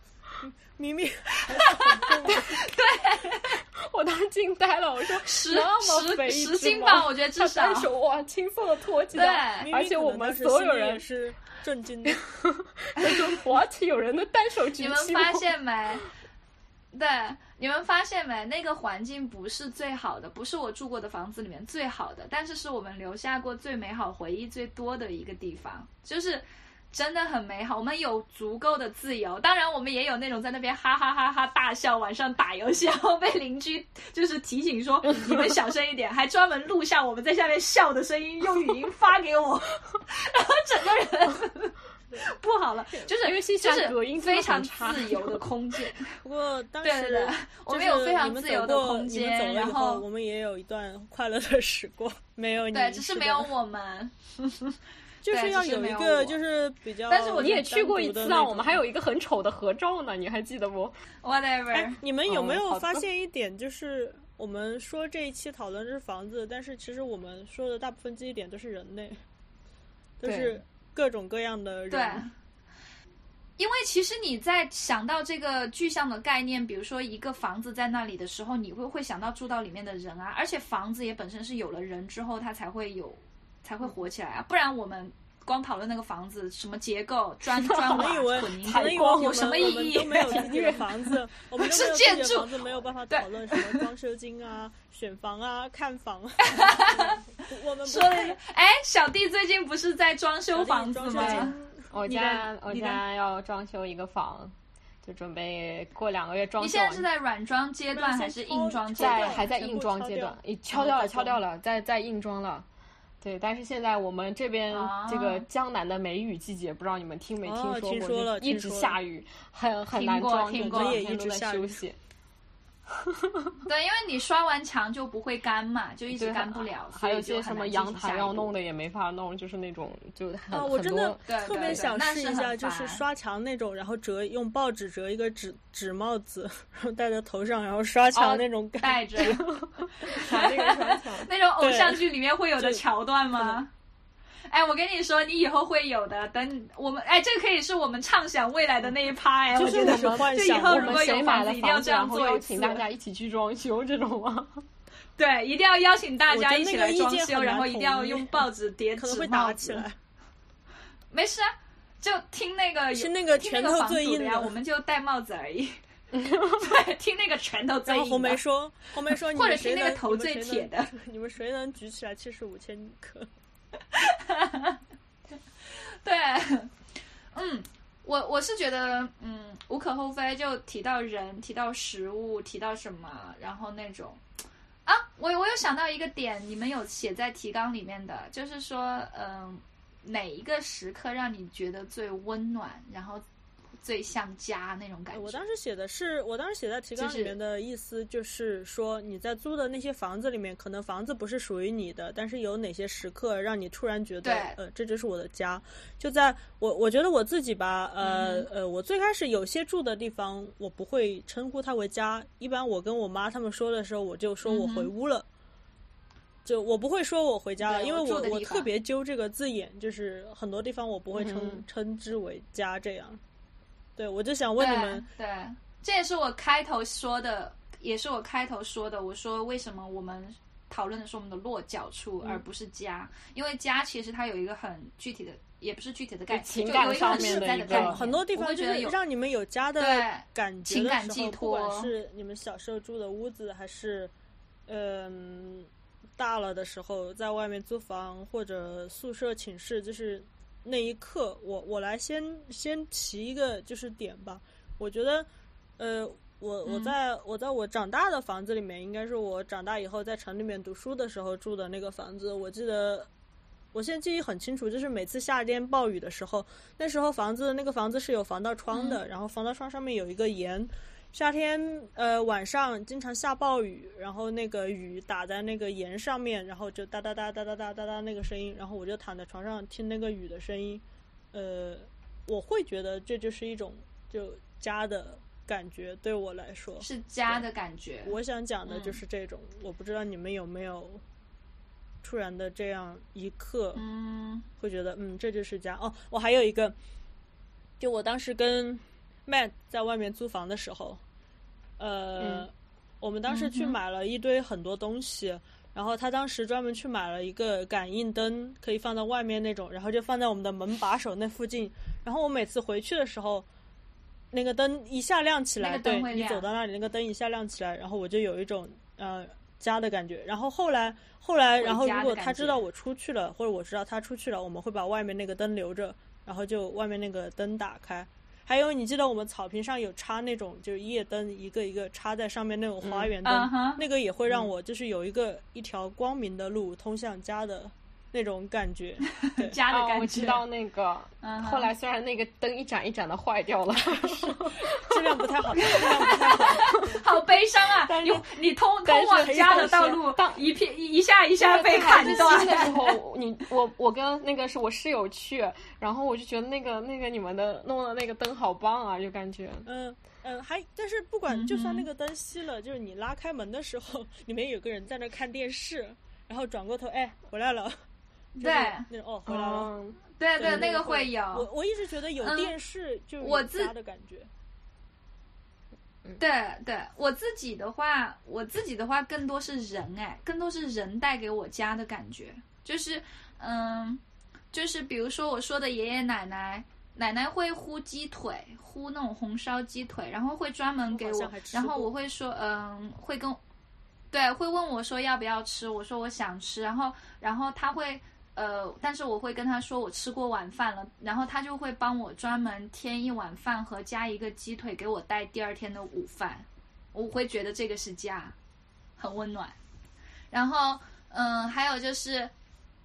咪咪，我当时惊呆了，我说十那么肥十一十只斤猫吧，我觉得他至少单。手哇轻松的托起来，对而且我们所有人是震惊的。那种 what 有人的单手举你们起发我现没？对，你们发现没？那个环境不是最好的，不是我住过的房子里面最好的，但是是我们留下过最美好回忆最多的一个地方，就是真的很美好。我们有足够的自由，当然我们也有那种在那边哈哈哈哈大笑，晚上打游戏，然后被邻居就是提醒说你们小声一点，还专门录下我们在下面笑的声音，用语音发给我，然后整个人 不好了，就是因为线就下是隔音非真的常很差自由的空间。不过当对时对对就是我们有非常你们自由的走过空间你们走了以然后我们也有一段快乐的时光，没有你对，只是的没有，我们。就对是只要是有没一有个我就是比较。但是我你也去过一次啊，我们还有。一个很丑的合照呢，你还记得不？ Whatever，、哎，你们有没嗯好有的发现一点？就是我们说这一期讨论的是房子，但是其实我们说的大部分记忆点都是人类，都对是各种各样的对人。。因为其实你在想到这个具象的概念，比如说一个房子在那里的时候，你会会想到住到里面的人啊，而且房子也本身是有了人之后，它才会有，才会火起来啊，不然我们光讨论那个房子什么结构、砖砖可瓦能以为，混凝可土能 以为我光们有什么我意们义？都没有自己的房子，我们都没有自己是的建筑房子，没有办法讨论什么装修金啊、选房啊、看房 啊。我们不说的，哎，小弟最近不是在装修房子装修吗？金我你的家我你的家要装修一个房，就准备过两个月装修。你现在是在软装阶段还是硬装阶段在？还在全硬部装敲阶掉段，已敲后掉再了，敲装掉了，在在硬装了。对，但是现在我们这边这个啊江南的梅雨季节，不知道你们听没哦说过，听就说了一听直说下雨，很很听难过装，听就过这我两也天一都直在下休雨息。对，因为你刷完墙就不会干嘛，就一直对，干不了，还有一所以些就什很么难阳进行台下要一弄步的也没法弄，就是那种就很啊，我很真的多对特别对想那试是一下，很就是烦刷墙那种，然后折用报纸折一个纸纸帽子，然后戴在头上，然后刷墙哦那种感带着 把那个刷 墙。那种偶对像剧里面会有的就桥段吗？哎，我跟你说，你以后会有的。等你我们，哎，这可以是我们畅想未来的那一趴哎，就我是觉得我们幻就想以后我我如们果谁有买房了子，一定要房子，这然样后做邀一请次。大家一起去装修这种吗？对，一定要邀请大我家觉得一起那个来意装见修，很然难后一定统要一用报纸 叠觉可能纸会帽打起子。来。没事啊，就听那个 是那个听拳那头个房最主硬呀，的我们就戴帽子而 已。对，听那个拳头最硬然的。后红梅说：“红梅说，你或们者谁听那个能头最铁的， 你们谁能你们谁能举起来七十五千克？ 对，嗯，我我是觉得，嗯，无可厚非，就提到人，提到食物，提到什么，然后那种。啊，我我有想到一个点，你们有写在提纲里面的，就是说，嗯，哪一个时刻让你觉得最温暖，然后最像家那种感哎觉？我当时写的是，我当时写在提就纲里是面的意思就是说，你在租的那些房子里面，可能房子不是属于你的，但是有哪些时刻让你突然觉得对，呃，这就是我的家。就在我，我觉得我自己吧，呃、嗯呃，我最开始有些住的地方，我不会称呼它为家，一般我跟我妈他们说的时候，我就说我回嗯哼屋了。就我不会说我回家了，对因为我住我的我地特方别揪这个字眼，就是很多地方我不会称、嗯称之为家这样。对，我就想问对你们，对，这也是我开头说的，也是我开头说的。我说为什么我们讨论的是我们的落脚处，嗯而不是家？因为家其实它有一个很具体的，也不是具体的概念，情就感有一个上很面实的在一的个概念。很多地我方会就觉得是有让你们有家的对感觉情的感时寄候，不管托是你们小时候住的屋子，还是嗯大了的时候在外面租房或者宿舍寝室，就是那一刻，我我来先先提一个就是点吧，我觉得呃。我我嗯在我在我长大的房子里面，应该是我长大以后在城里面读书的时候住的那个房子。我记得我现在记忆很清楚，就是每次夏天暴雨的时候，那时候房子那个房子是有防盗窗嗯的，然后防盗窗上面有一个檐。夏天呃晚上经常下暴雨，然后那个雨打在那个檐上面，然后就哒哒哒哒哒哒哒哒那个声音，然后我就躺在床上听那个雨的声音，呃，我会觉得这就是一种就家的感觉，对我来说。是嗯家的感觉。我想讲的就是这种，我不知道你们有没有突然的这样一刻，嗯会觉得嗯，这就是家哦。我还有一个，就我当时跟 Matt 在外面租房的时候，呃，嗯我们当时嗯去哼买了一堆很多东西，然后他当时专门去买了一个感应灯，可以放到外面那种，然后就放在我们的门把手那附近。然后我每次回去的时候，那个灯一下亮起来，那个灯对会你亮走到那里，那个灯一下亮起来，然后我就有一种呃家的感觉。然后后来后来，然后家如的果感他知觉道我出去了，或者我知道他出去了，我们会把外面那个灯留着，然后就外面那个灯打开。还有，你记得我们草坪上有插那种就是夜灯，一个一个插在上面那种花园灯，嗯哼那个也会让我就是有一个一条光明的路通向家的那种感觉。对，家的哦，感觉。我知道那个。嗯哼后来虽然那个灯一盏一盏的坏掉 了，质量不太好，质量不太好。好悲伤啊！ 但你是你通但通是往家的道路当一片一一下一下被还砍是断新。的时候，你我我跟那个是我室友去，然后我就觉得那个那个你们的弄的那个灯好棒啊，就感觉嗯嗯，还但是不管，就算那嗯哼个灯熄了，就是你拉开门的时候，里面有个人在那看电视，然后转过头，哎，回来了。就是对那种哦，回来了。嗯对对对，那个会我有。我一直觉得有嗯电视就是我有自家的感觉。对对，我自己的话，我自己的话更多是人哎，更多是人带给我家的感觉，就是嗯，就是比如说我说的爷爷奶奶。奶奶会烀鸡腿，烀那种红烧鸡腿，然后会专门我给好我，像还吃然后过我会说，嗯，会跟对，会问我说要不要吃，我说我想吃，然后然后他会呃，但是我会跟他说我吃过晚饭了，然后他就会帮我专门添一碗饭和加一个鸡腿给我带第二天的午饭，我会觉得这个是家，很温暖。然后嗯，还有就是，